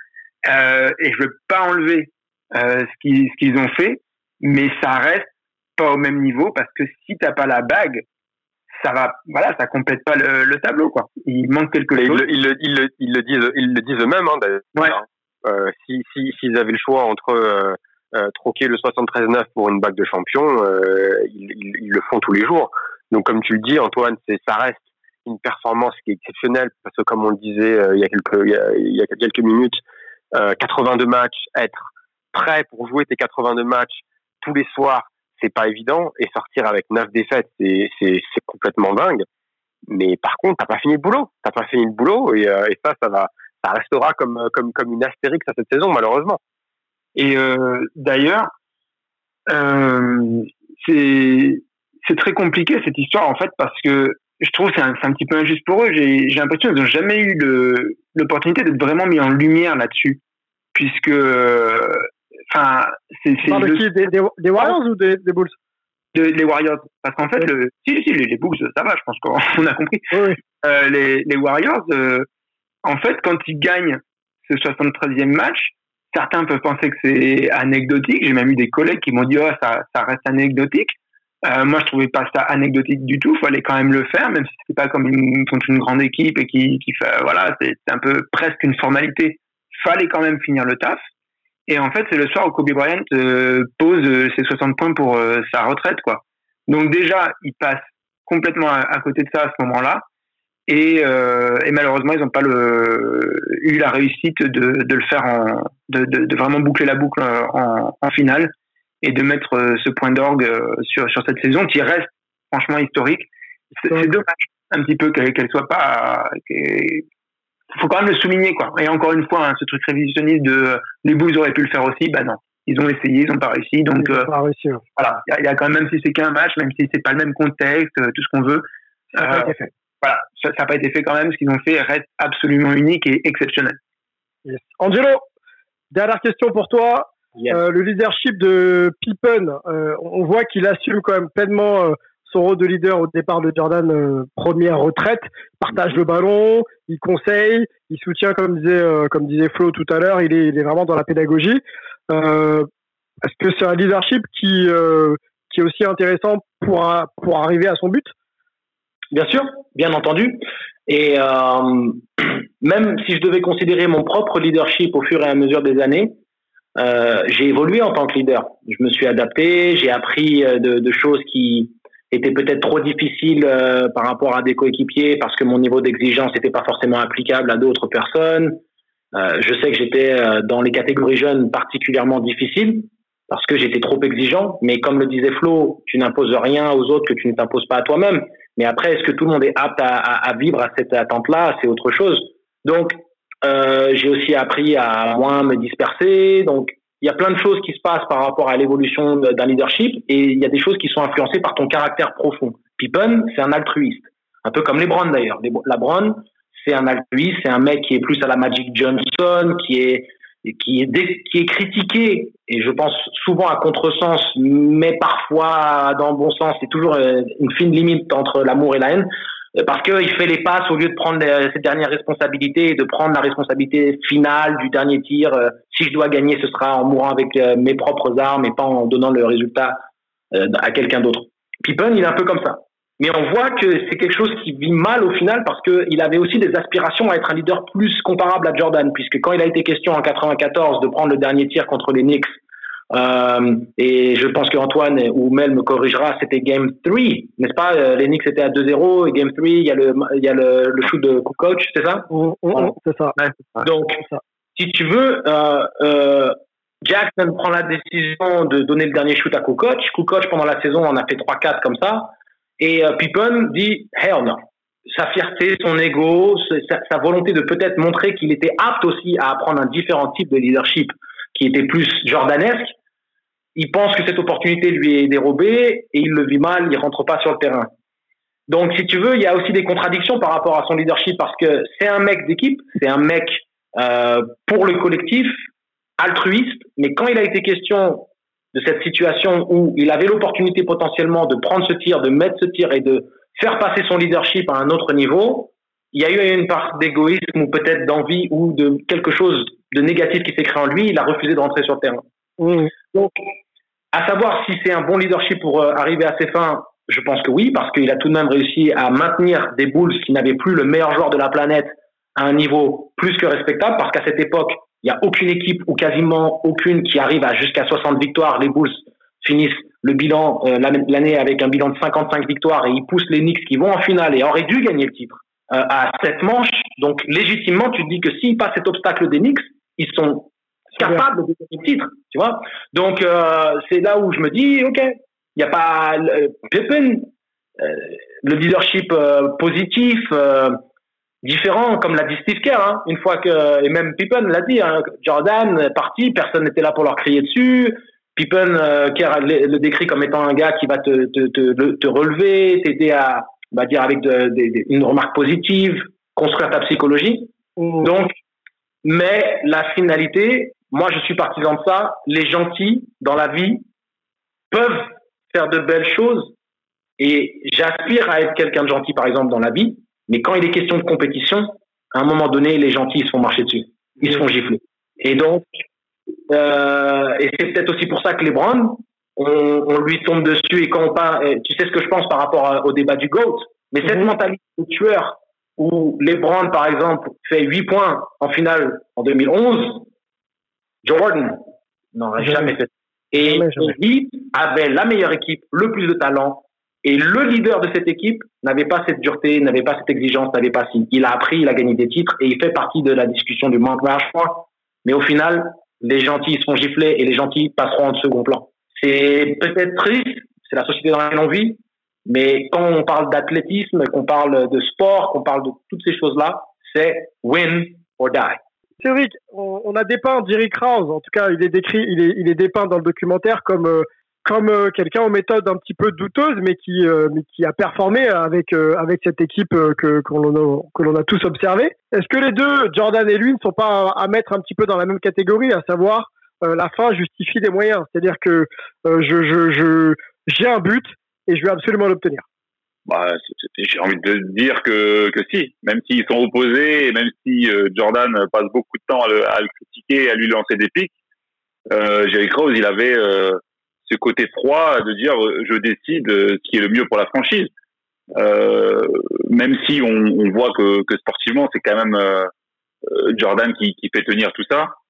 Euh, et je veux pas enlever euh, ce qu'ils ce qu'ils ont fait, mais ça reste pas au même niveau parce que si t'as pas la bague, ça va, voilà, ça complète pas le, tableau, quoi. Il manque quelque chose. Ils, le, ils, le, ils, le, disent, ils le disent eux-mêmes, hein, ouais. euh, si, si, s'ils avaient le choix entre euh, euh troquer le 73-9 pour une bague de champion, ils, ils, le font tous les jours. Donc, comme tu le dis, Antoine, c'est, ça reste une performance qui est exceptionnelle parce que, comme on le disait il y a quelques, il y a, il y a quelques minutes, 82 matchs, être prêt pour jouer tes 82 matchs tous les soirs, c'est pas évident et sortir avec neuf défaites c'est complètement dingue. Mais par contre t'as pas fini le boulot. T'as pas fini le boulot et, euh, ça ça va ça restera comme comme comme une astérix à cette saison malheureusement. Et euh, d'ailleurs euh, c'est c'est très compliqué cette histoire en fait parce que je trouve c'est un, un petit peu injuste pour eux. J'ai l'impression qu'ils n'ont jamais eu l'opportunité d'être vraiment mis en lumière là-dessus puisque Enfin, c'est. de qui? Des, des, Warriors ou des, des Bulls? Les Warriors. Parce qu'en fait, le, si, si, les, Bulls, ça va, je pense qu'on a compris. Oui. Euh, les, les Warriors, euh, en fait, quand ils gagnent ce 73e match, certains peuvent penser que c'est anecdotique. J'ai même eu des collègues qui m'ont dit, oh, ça, ça reste anecdotique. Euh, moi, je trouvais pas ça anecdotique du tout. Il fallait quand même le faire, même si c'était pas comme une, contre une grande équipe et qui, qui fait, voilà, c'est un peu presque une formalité. Fallait quand même finir le taf. Et en fait, c'est le soir où Kobe Bryant euh, pose euh, ses 60 points pour euh, sa retraite, quoi. Donc déjà, il passe complètement à, côté de ça à ce moment-là. Et, et, malheureusement, ils n'ont pas le, eu la réussite de, de le faire en, de, de, de, vraiment boucler la boucle en, en finale et de mettre ce point d'orgue sur, sur cette saison qui reste franchement historique. C'est dommage un petit peu qu'elle soit pas faut quand même le souligner quoi. Et encore une fois, hein, ce truc révisionniste de les Bulls auraient pu le faire aussi, bah non, ils ont essayé, ils n'ont pas réussi. Donc euh, pas réussi, voilà, il y, a quand même, même si c'est qu'un match, même si c'est pas le même contexte, euh, tout ce qu'on veut, ça n'a pas euh, été fait. Voilà, ça n'a pas été fait quand même. Ce qu'ils ont fait reste absolument unique et exceptionnel. Angelo, dernière question pour toi. le leadership de Pippen, on voit qu'il assume quand même pleinement son rôle de leader au départ de Jordan, euh, première retraite, partage le ballon, il conseille, il soutient, comme disait, euh, comme disait Flo tout à l'heure, il est, il est vraiment dans la pédagogie. Euh, Est-ce que c'est un leadership qui, qui est aussi intéressant pour, pour arriver à son but? Bien sûr, bien entendu. Et même si je devais considérer mon propre leadership au fur et à mesure des années, j'ai évolué en tant que leader. Je me suis adapté, j'ai appris de choses qui, était peut-être trop difficile euh, par rapport à des coéquipiers parce que mon niveau d'exigence n'était pas forcément applicable à d'autres personnes. Euh, je sais que j'étais euh, dans les catégories jeunes particulièrement difficiles parce que j'étais trop exigeant. Mais comme le disait Flo, tu n'imposes rien aux autres que tu ne t'imposes pas à toi-même. Mais après, est-ce que tout le monde est apte à, à, à vivre à cette attente-là? C'est autre chose. Donc, euh, j'ai aussi appris à moins me disperser. Donc, il y a plein de choses qui se passent par rapport à l'évolution d'un leadership et il y a des choses qui sont influencées par ton caractère profond. Pippen, c'est un altruiste. Un peu comme LeBron d'ailleurs. LeBron, c'est un altruiste, c'est un mec qui est plus à la Magic Johnson, qui est, qui est, qui est critiqué, et je pense souvent à contresens, mais parfois dans le bon sens. C'est toujours euh, une fine limite entre l'amour et la haine. Euh, parce qu'il fait les passes au lieu de prendre cette dernière responsabilité et de prendre la responsabilité finale du dernier tir. Euh, si je dois gagner, ce sera en mourant avec euh, mes propres armes et pas en donnant le résultat à quelqu'un d'autre. Pippen, il est un peu comme ça. Mais on voit que c'est quelque chose qui vit mal au final parce qu'il avait aussi des aspirations à être un leader plus comparable à Jordan, puisque quand il a été question en 94 de prendre le dernier tir contre les Knicks euh, et je pense qu'Antoine ou Mel me corrigera, c'était Game 3, n'est-ce pas? Euh, Les Knicks étaient à 2-0 et Game 3, il y a le, il y a le, le shoot de coach, c'est ça? Oh, oh, oh, C'est ça. Donc, si tu veux, euh, euh, Jackson prend la décision de donner le dernier shoot à Kukoc. Kukoc, pendant la saison, en a fait 3-4 comme ça. Et Pippen dit « hell no ». Sa fierté, son ego, sa, sa volonté de peut-être montrer qu'il était apte aussi à apprendre un différent type de leadership qui était plus jordanesque, il pense que cette opportunité lui est dérobée et il le vit mal, il rentre pas sur le terrain. Donc, si tu veux, il y a aussi des contradictions par rapport à son leadership parce que c'est un mec d'équipe, c'est un mec euh, pour le collectif, altruiste, mais quand il a été question de cette situation où il avait l'opportunité potentiellement de prendre ce tir, de mettre ce tir et de faire passer son leadership à un autre niveau, il y a eu une part d'égoïsme ou peut-être d'envie ou de quelque chose de négatif qui s'est créé en lui, il a refusé de rentrer sur le terrain. Mmh. Donc, à savoir si c'est un bon leadership pour euh, arriver à ses fins, je pense que oui, parce qu'il a tout de même réussi à maintenir des Bulls qui n'avaient plus le meilleur joueur de la planète à un niveau plus que respectable, parce qu'à cette époque, il n'y a aucune équipe ou quasiment aucune qui arrive à jusqu'à 60 victoires. Les Bulls finissent le bilan euh, l'année avec un bilan de 55 victoires et ils poussent les Knicks qui vont en finale et auraient dû gagner le titre euh, à cette manche. Donc légitimement, tu te dis que s'ils passent cet obstacle des Knicks, ils sont capable de gagner le titre, tu vois. Donc euh, c'est là où je me dis, ok, il n'y a pas euh, Pippen, euh, le leadership positif, différent, comme l'a dit Steve Kerr, hein, une fois que et même Pippen l'a dit, hein, Jordan est parti, personne n'était là pour leur crier dessus. Pippen, Kerr le, décrit comme étant un gars qui va te te, te, te relever, t'aider à, on va dire avec de, de, une remarque positive, construire ta psychologie. Mmh. Donc mais la finalité, moi, je suis partisan de ça. Les gentils dans la vie peuvent faire de belles choses et j'aspire à être quelqu'un de gentil, par exemple, dans la vie. Mais quand il est question de compétition, à un moment donné, les gentils ils se font marcher dessus, ils se font gifler. Et donc, euh, et c'est peut-être aussi pour ça que les Browns, on, on, lui tombe dessus. Et quand on parle, tu sais ce que je pense par rapport au débat du GOAT, mais cette mhm. mentalité de tueur où LeBron, par exemple, fait 8 points en finale en 2011, Jordan, n'aurait jamais fait. Et lui avait la meilleure équipe, le plus de talent, et le leader de cette équipe n'avait pas cette dureté, n'avait pas cette exigence, n'avait pas si. Il a appris, il a gagné des titres et il fait partie de la discussion du manque choix. Mais au final, les gentils sont giflés et les gentils passeront en second plan. C'est peut-être triste, c'est la société dans laquelle on vit, mais quand on parle d'athlétisme, qu'on parle de sport, qu'on parle de toutes ces choses-là, c'est win or die. Cédric, on, a dépeint Jerry Krause, en tout cas il est décrit, il est, dépeint dans le documentaire comme euh, euh, quelqu'un aux méthodes un petit peu douteuses, mais qui, euh, a performé avec, cette équipe que, l'on a, tous observé. Est-ce que les deux, Jordan et lui, ne sont pas à, mettre un petit peu dans la même catégorie, à savoir la fin justifie les moyens? C'est-à-dire que je, j'ai un but et je vais absolument l'obtenir. Bah, j'ai envie de dire que, que si, même s'ils sont opposés, même si Jordan passe beaucoup de temps à le, à le critiquer, à lui lancer des pics, Jerry Krause, il avait ce côté froid de dire euh, je décide euh, ce qui est le mieux pour la franchise. Euh, même si on, on voit que, que, sportivement c'est quand même euh, Jordan qui, qui, fait tenir tout ça.